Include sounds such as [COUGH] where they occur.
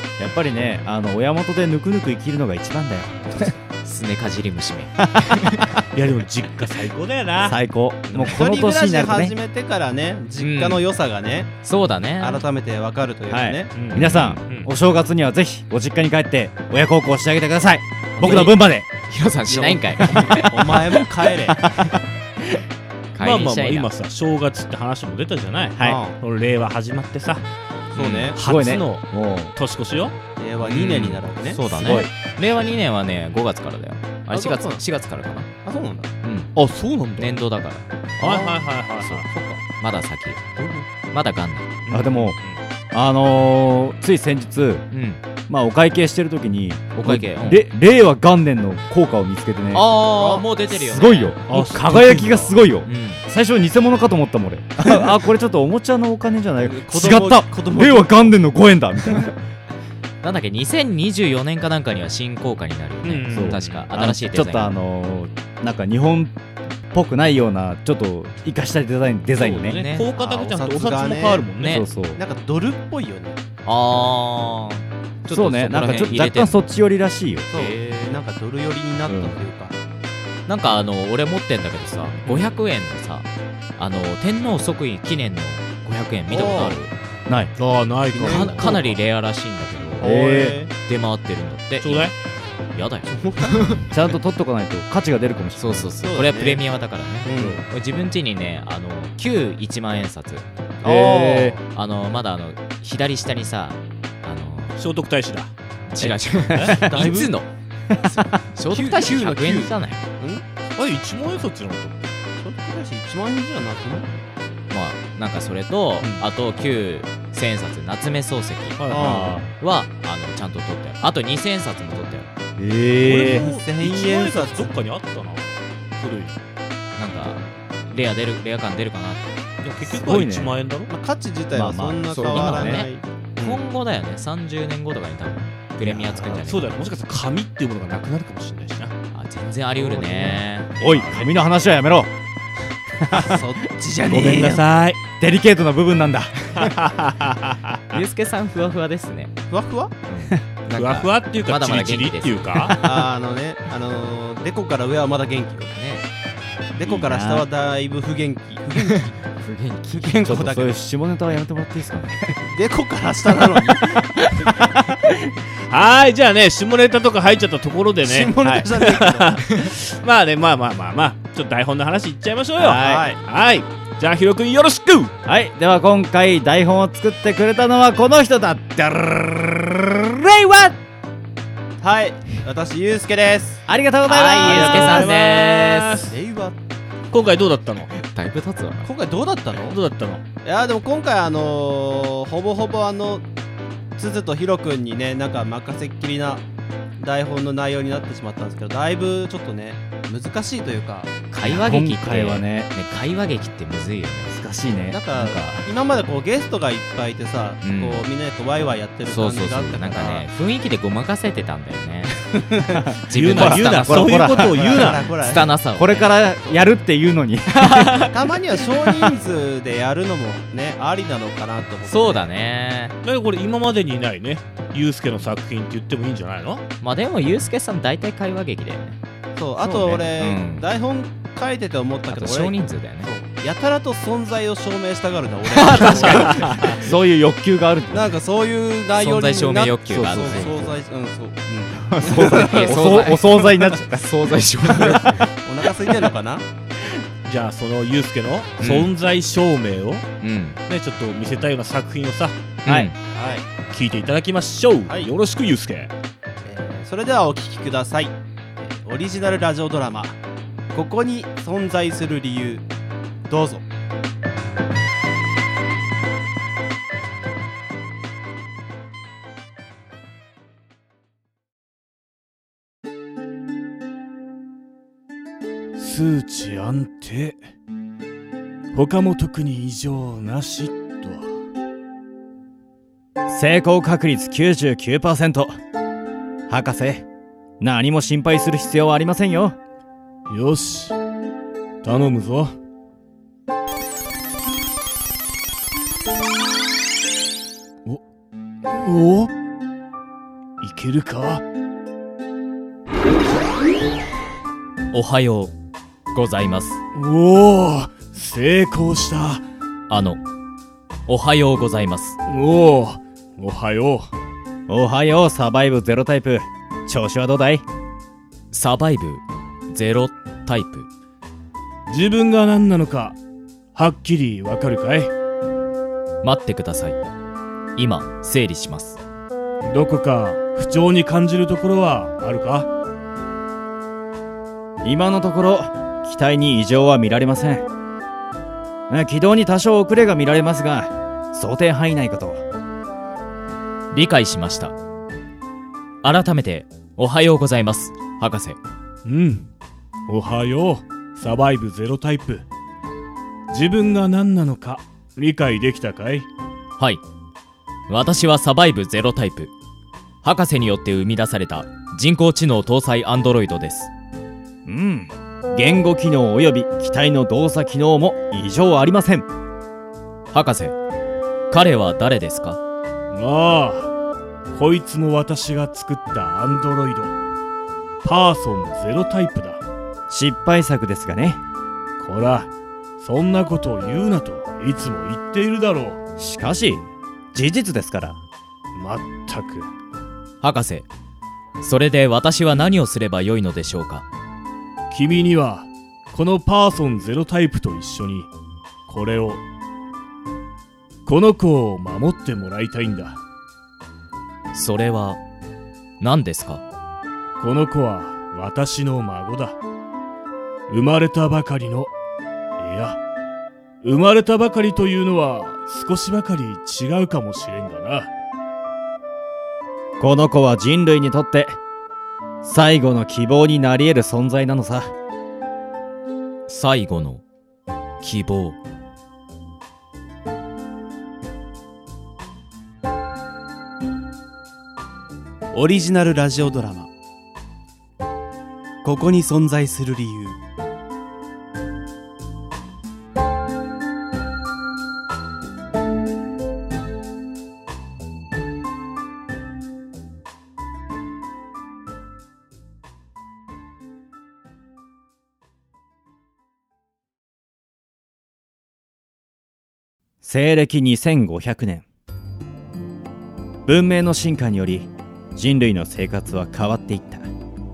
やっぱりねあの親元でぬくぬく生きるのが一番だよすねかじり虫めいやでも実家最高だよな最高もう一この人暮ら年にしなると始ねめてからね実家の良さがね、そうだね改めてわかるというかね、うん皆さん、うんお正月にはぜひご実家に帰って親孝行してあげてください僕の分までヒロさんしないん [LAUGHS] かいお前も帰 [LAUGHS] 帰りにれしたいなまあまあまあ今さ正月って話も出たじゃない、はいうんこの令和始まってさそうね、すごいね初のもう年越しよ令和2年になるわけね、そうだすごねい令和2年はね5月からだよあれあ4そう月4月からかなあそうなんだうんあそうなん年度だからはいはいはいはいそうまだ先まだ元年うんあでもあのー、つい先日、うんまあ、お会計してる時にお会計うんれ令和元年の効果を見つけてねああもう出てるよすねごいよあもう輝きがすごいようん最初偽物かと思った [LAUGHS] もん俺ああこれちょっとおもちゃのお金じゃない違っ子供た子供令和元年の5円だみたいななんだっけ2024年かなんかには新効果になるよね、うんそう確か新しいデザインちょっとあのー、なんか日本っぽくないようなちょっと生かしたデザインデザインねそうね効果だけじゃなくておあお札が札もね変わるもんねねそうそうなんかドルっぽいよねあーちょっとそうねなんかちょっと若干そこそっち寄りらしいよそう、へーなんかドル寄りになったというか、ら辺入れてなんかあの俺持ってんだけどさ500円のさあの天皇即位記念の500円見たことあるないああないおーかかなりレアらしいんだけおどへ出回ってるんだってちょうだいやだよちゃんと取っとかないと価値が出るかもしれそうそうそうそうだねこれはプレミアムだからねえーこれ自分家にねあの旧1万円札うんへーあのまだあの左下にさあの聖徳太子だ違う違う。いつの聖徳太子100円じゃないあ一万円札じゃなかっちょっと暮らし1万円じゃなくないまあなんかそれと、あと旧千円札夏目漱石たはいあはあのちゃんと取ったよあと二千円札も取ったよえ俺えも千円札一万どっかにあったな古いなんかレア出るレア感出るかなってでも結す局はごいね1万円だろまあ、価値自体はまあまあそんな変わらない、今後だよね30年後とかに多分プレミアつくんじゃないそうだよねもしかしたら紙っていうものがなくなるかもしれないしなあ全然あり得るねおい紙の話はやめろそっちじゃごめんなさいデリケートな部分なんだゆうすけさんふわふわですねふわふわなんかふわふわっていうかまだチまだリ元気でチすリっていうかあーあのねあのー、デコから上はまだ元気よねデコから下はだいぶ不元気不元不元気気不ちょ健っ康とだそけういどう下ネタはやめてもらっていいですかねデコから下なのに、はーいじゃあね下ネタとか入っちゃったところでね下ネタじゃねえけど、はいまあねまあまあまあまあちょっと台本の話いっちゃいましょうよはいはいじゃあヒロ君よろしくはいでは今回台本を作ってくれたのはこの人だダルルレイワはい私ゆうすけですありがとうございますはいゆうすけさんです令和今回どうだったのだいぶ経つわ今回どうだったのどうだったのいやーでも今回あのー、ほぼほぼあの鈴とヒロ君にねなんか任せっきりな台本の内容になってしまったんですけどだいぶちょっとね難しいというか会話劇っ今て回はねね会話劇ってむずいよね難しいねなんか今までこうゲストがいっぱいいてさ、うんこうみんなでこうワイワイやってるそ感うそうじそがあうったなからんかね雰囲気でごまかせてたんだよね自言う分のな言う拙さなそういうことを言うほならほら [LAUGHS] 拙さをねこれからやるっていうのにたまには少人数でやるのもねありなのかなと思ってそうだねだけどこれ今までにないねユうスケの作品って言ってもいいんじゃないのまあでもユうスケさん大体会話劇だよねそうあと俺うん台本書いてて思ったあけとど少俺人数だよねやたらと存在を証明したがるな俺確かにそういう欲求があるんだなんかそういう内容にな存在証明欲求があるそうそそうう存在うんそう、そういやおそうお惣菜になっちゃった惣菜少うん、お腹空いてんのかなじゃあそのユうスケの存在証明をねうんちょっと見せたような作品をさははいいはい、聞いていただきましょう、はいよろしくユうスケえーそれではお聴きください、えーオリジナルラジオドラマ「ここに存在する理由」どうぞ数値安定他も特に異常なしっ成功確率99%博士何も心配する必要はありませんよとよし頼むぞおおいけるかおはようございますおお成功したあのおはようございますおおおはよおはようサバイブゼロタイプ調子はどうだいサバイブゼロタイプう自分が何なのかはっきりわかるかい待ってください今整理しますどこか不調に感じるところはあるか今のところ機体に異常は見られませんうん軌道に多少遅れが見られますが想定範囲内かと理解しました改めておはようございます博士うんおはようサバイブゼロタイプ自分が何なのか理解できたかいはい私はサバイブゼロタイプ博士によって生み出された人工知能搭載アンドロイドですうん言語機能及び機体の動作機能も異常ありません博士彼は誰ですかああこいつも私が作ったアンドロイドパーソンゼロタイプだ失敗作ですがねこらそんなことを言うなといつも言っているだろうしかし事実ですからまったく博士それで私は何をすればよいのでしょうか君にはこのパーソンゼロタイプと一緒にこれをこの子を守ってもらいたいんだそれは何ですかこの子は私の孫だ生まれたばかりのいや生まれたばかりというのは少しばかり違うかもしれんがなこの子は人類にとって最後の希望になり得る存在なのさ最後の希望オリジナルラジオドラマここに存在する理由西暦2500年文明の進化により人類の生活は変わっていった